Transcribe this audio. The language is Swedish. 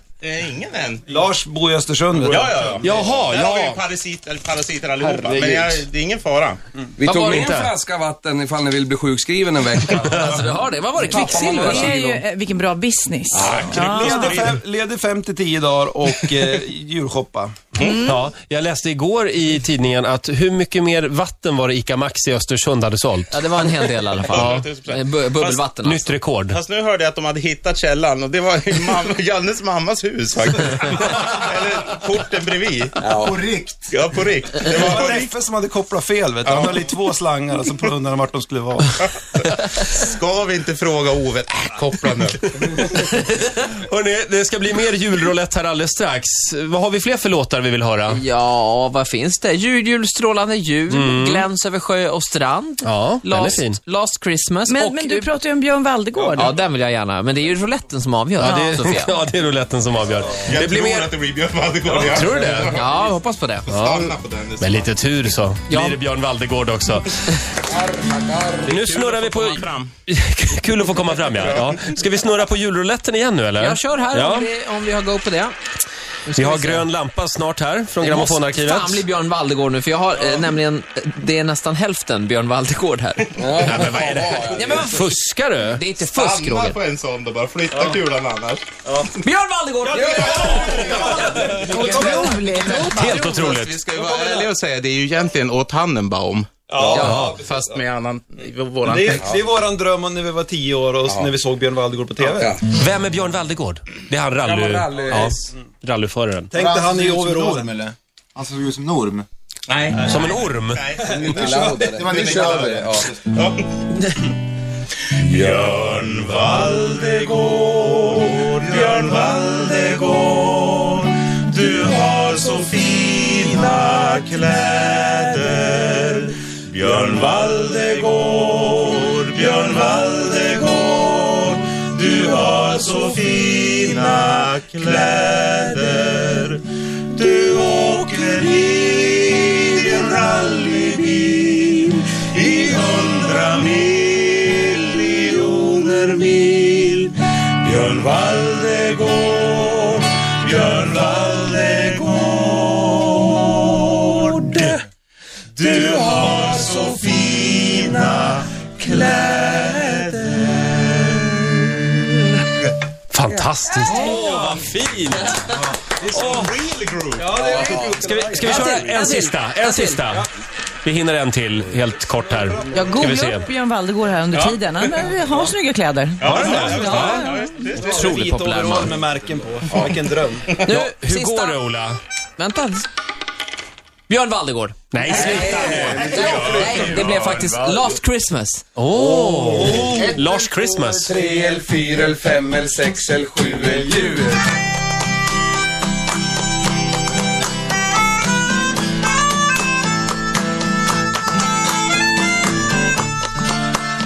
Eh, ingen än. Lars bor i Östersund. vet du. Ja, ja, ja. Jaha, Där har vi ja. ju parasit, eller parasiter allihopa. Herregud. Men jag, det är ingen fara. Vi Vad var tog det in en inte? flaska vatten ifall ni vill bli sjukskriven en vecka. Alltså, du har det. Vad var det? Tappar Kvicksilver? man Det är ju, eh, vilken bra business. Leder fem, leder fem till tio dagar och eh, julshoppa. ja. Jag läste igår i tidningen att hur mycket mer vatten var det ICA Maxi i Östersund hade sålt? Ja, det var en hel del i alla fall. Ja. Eh, bu- Bubbelvatten Nytt alltså. rekord. Fast nu hörde jag att de hade hittat källan och det var i mamma, Jannes mammas hus faktiskt. Eller porten bredvid. På rikt. Ja, på rikt. Det Det var var Leffe som hade kopplat fel vet du. Han höll i två slangar och så undrade han vart de skulle vara. Ska vi inte fråga Ove? Äh, koppla nu. Hörrni, det ska bli mer julroulette här alldeles strax. Vad har vi fler för låtar vi vill höra? Ja, vad finns det? Jul, jul, strålande jul, gläns över sjö och strand, Ja, den är last, fin. last Christmas Men, och... men du pratar ju om Björn Waldegård. Ja, den vill jag gärna. Men det är ju rouletten som avgör, Ja, det, Sofia. ja, det är rouletten som avgör. Jag Det blir tror mer... att det blir Björn Waldegård. Jag Tror du det? Ja, jag hoppas på det. stannar på den. Med lite tur så Ja. blir det Björn Waldegård också. nu snurrar vi på... Kul att få komma fram, ja. ja. Ska vi snurra på julrouletten igen nu, eller? Jag kör här Ja. om, vi, om vi har go på det. Nu ska Vi har se. grön lampa snart här från Det måste Grammofonarkivet. Fan bli Björn Waldegård nu, för jag har eh, nämligen, det är nästan hälften Björn Waldegård här. Nej, men vad är det här? Ja, men vad fusk? Fuskar du? Det är inte fusk, Stanna Roger. på en sån då bara. Flytta kulan annars. Björn Waldegård! Otroligt. Helt otroligt. Vi ska ju vara ärliga och säga, det är ju egentligen åt Tannenbaum. Ja, fast med annan, Mm. våran Det är, det är våran dröm om när vi var tio år och s- när vi såg Björn Waldegård på TV. Vem är Björn Waldegård? Det är han rally... Gammal rally- Ja, rallyföraren. Tänk dig han i overall. eller? Han såg ut som Norm. Som en orm. Det var nu kör vi. Ja. Björn Waldegård, Björn Waldegård, du har så fina kläder. Björn Waldegård, Björn Waldegård, du har så fina kläder. Du åker i din rallybil i hundra miljoner mil. Björn Waldegård, Björn Waldegård. Du har så fina kläder. Fantastiskt. Åh, vad fint! Real group. Ska vi, ska vi köra en sista? En sista. Vi hinner en till helt kort här. Jag Ska vi se. googlade upp Björn Waldegård här under tiden. Han eh, har snygga kläder. Har den det? Otroligt Vit populär overall man. med märken på. Vilken dröm. Nu, Hur går sista. det, Ola? Vänta. Björn Waldegård. Nej, sluta nu! Nej, det blev faktiskt Last Christmas. Åh! Lars Christmas. Tre eller fyra eller fem eller sex eller sju eller jul.